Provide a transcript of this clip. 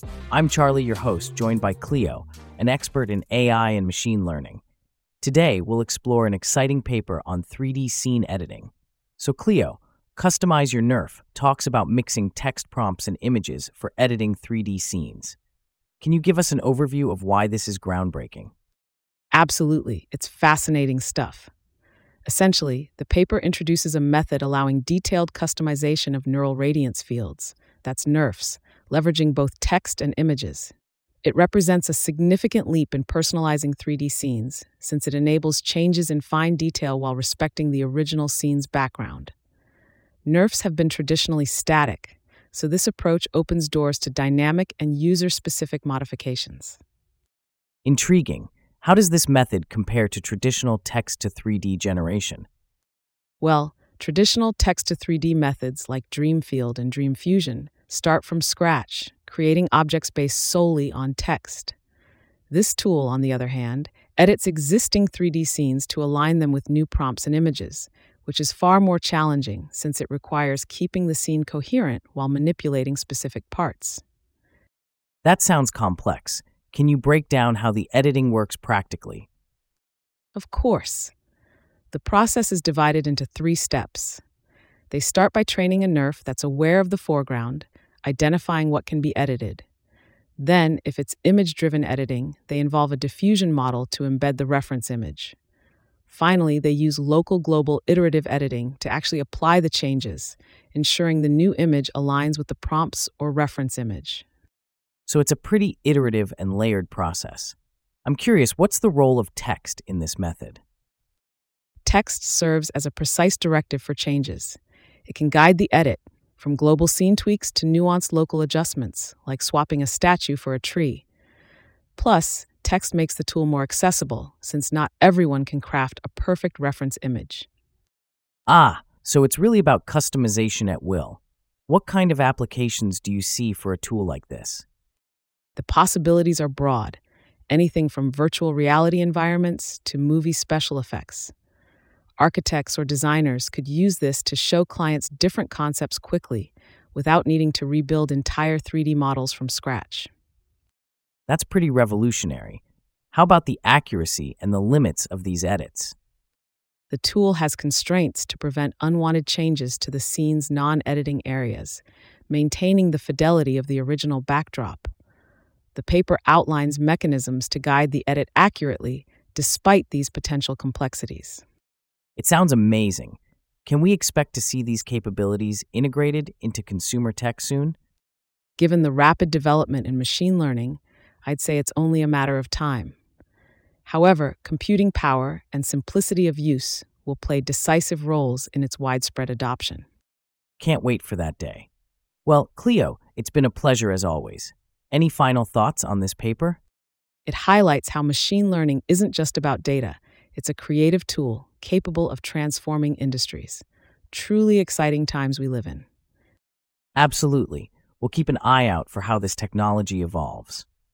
I'm Charlie, your host, joined by Cleo, an expert in AI and machine learning. Today, we'll explore an exciting paper on 3D scene editing. So, Cleo, Customize Your NeRF talks about mixing text prompts and images for editing 3D scenes. Can you give us an overview of why this is groundbreaking? Absolutely. It's fascinating stuff. Essentially, the paper introduces a method allowing detailed customization of neural radiance fields, that's NeRFs, leveraging both text and images. It represents a significant leap in personalizing 3D scenes, since it enables changes in fine detail while respecting the original scene's background. NeRFs have been traditionally static, so this approach opens doors to dynamic and user specific modifications. Intriguing. How does this method compare to traditional text to 3D generation? Well, traditional text to 3D methods like Dreamfield and DreamFusion start from scratch, creating objects based solely on text. This tool, on the other hand, edits existing 3D scenes to align them with new prompts and images, which is far more challenging since it requires keeping the scene coherent while manipulating specific parts. That sounds complex. Can you break down how the editing works practically? Of course. The process is divided into three steps. They start by training a NeRF that's aware of the foreground, identifying what can be edited. Then, if it's image driven editing, they involve a diffusion model to embed the reference image. Finally, they use local global iterative editing to actually apply the changes, ensuring the new image aligns with the prompts or reference image. So it's a pretty iterative and layered process. I'm curious, what's the role of text in this method? Text serves as a precise directive for changes. It can guide the edit, from global scene tweaks to nuanced local adjustments, like swapping a statue for a tree. Plus, text makes the tool more accessible, since not everyone can craft a perfect reference image. Ah, so it's really about customization at will. What kind of applications do you see for a tool like this? The possibilities are broad anything from virtual reality environments to movie special effects. Architects or designers could use this to show clients different concepts quickly without needing to rebuild entire 3D models from scratch. That's pretty revolutionary. How about the accuracy and the limits of these edits? The tool has constraints to prevent unwanted changes to the scene's non editing areas, maintaining the fidelity of the original backdrop. The paper outlines mechanisms to guide the edit accurately despite these potential complexities. It sounds amazing. Can we expect to see these capabilities integrated into consumer tech soon? Given the rapid development in machine learning, I'd say it's only a matter of time. However, computing power and simplicity of use will play decisive roles in its widespread adoption. Can't wait for that day. Well, Cleo, it's been a pleasure as always. Any final thoughts on this paper? It highlights how machine learning isn't just about data, it's a creative tool capable of transforming industries. Truly exciting times we live in. Absolutely. We'll keep an eye out for how this technology evolves.